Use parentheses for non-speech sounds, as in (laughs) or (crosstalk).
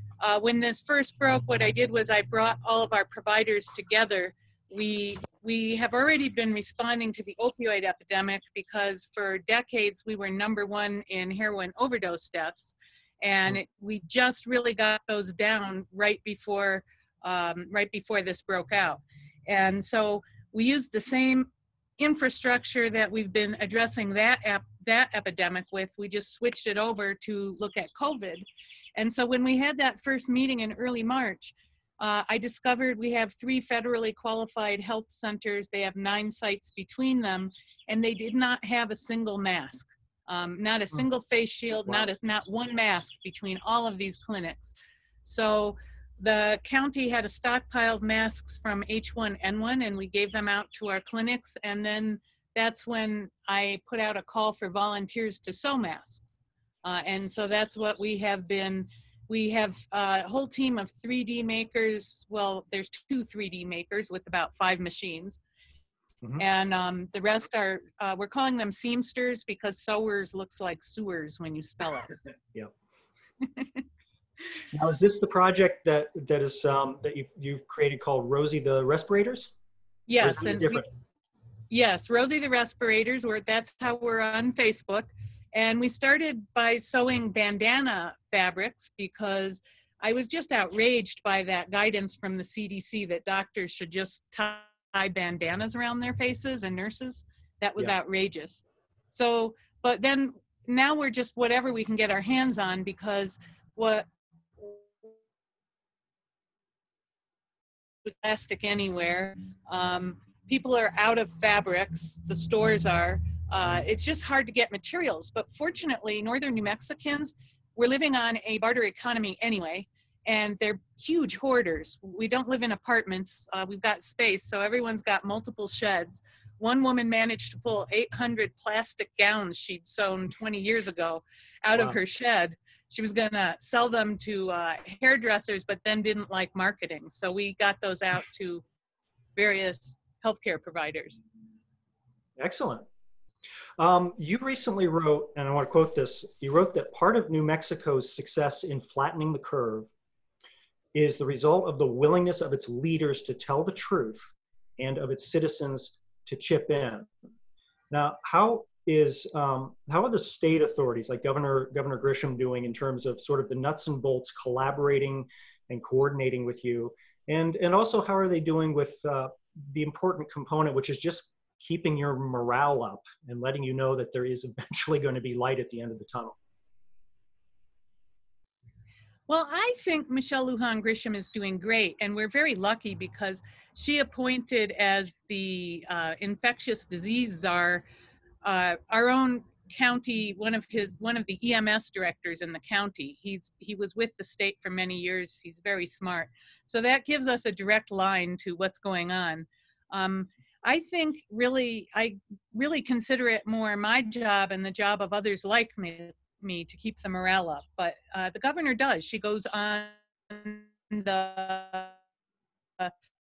uh, when this first broke, what I did was I brought all of our providers together. We we have already been responding to the opioid epidemic because for decades we were number one in heroin overdose deaths, and it, we just really got those down right before um, right before this broke out. And so we used the same infrastructure that we've been addressing that that epidemic with. We just switched it over to look at COVID. And so when we had that first meeting in early March, uh, I discovered we have three federally qualified health centers. They have nine sites between them, and they did not have a single mask, um, not a single face shield, not a, not one mask between all of these clinics. So the county had a stockpile of masks from H1N1, and we gave them out to our clinics. And then that's when I put out a call for volunteers to sew masks. Uh, and so that's what we have been. We have a whole team of 3D makers. Well, there's two 3D makers with about five machines. Mhm. And um, the rest are, uh, we're calling them seamsters because sewers looks like sewers when you spell it. (laughs) (laughs) yep. (laughs) Now, is this the project that that is um, that you've you've created called Rosie the Respirators? Yes, it and we- Yes, Rosie the Respirators, where that's how we're on Facebook. And we started by sewing bandana fabrics because I was just outraged by that guidance from the CDC that doctors should just tie bandanas around their faces and nurses. That was Yeah. outrageous. So, but then now we're just whatever we can get our hands on because what plastic anywhere. Um, people are out of fabrics, the stores are. Uh, it's just hard to get materials. But fortunately, Northern New Mexicans, we're living on a barter economy anyway, and they're huge hoarders. We don't live in apartments, uh, we've got space, so everyone's got multiple sheds. One woman managed to pull 800 plastic gowns she'd sewn 20 years ago out Wow. of her shed. She was gonna sell them to uh, hairdressers, but then didn't like marketing. So we got those out to various healthcare providers. Excellent. Um, you recently wrote, and I want to quote this. You wrote that part of New Mexico's success in flattening the curve is the result of the willingness of its leaders to tell the truth and of its citizens to chip in. Now, how is um, how are the state authorities like Governor Governor Grisham doing in terms of sort of the nuts and bolts collaborating and coordinating with you, and and also how are they doing with uh, the important component, which is just keeping your morale up and letting you know that there is (laughs) eventually going to be light at the end of the tunnel. Well, I think Michelle Lujan Grisham is doing great, and we're very lucky because she appointed as the uh, infectious disease czar uh, our own county one of his one of the EMS directors in the county. He's he was with the state for many years. He's very smart, so that gives us a direct line to what's going on. Um, I think really I really consider it more my job and the job of others like me me to keep the morale up. But uh, the governor does. She goes on the uh,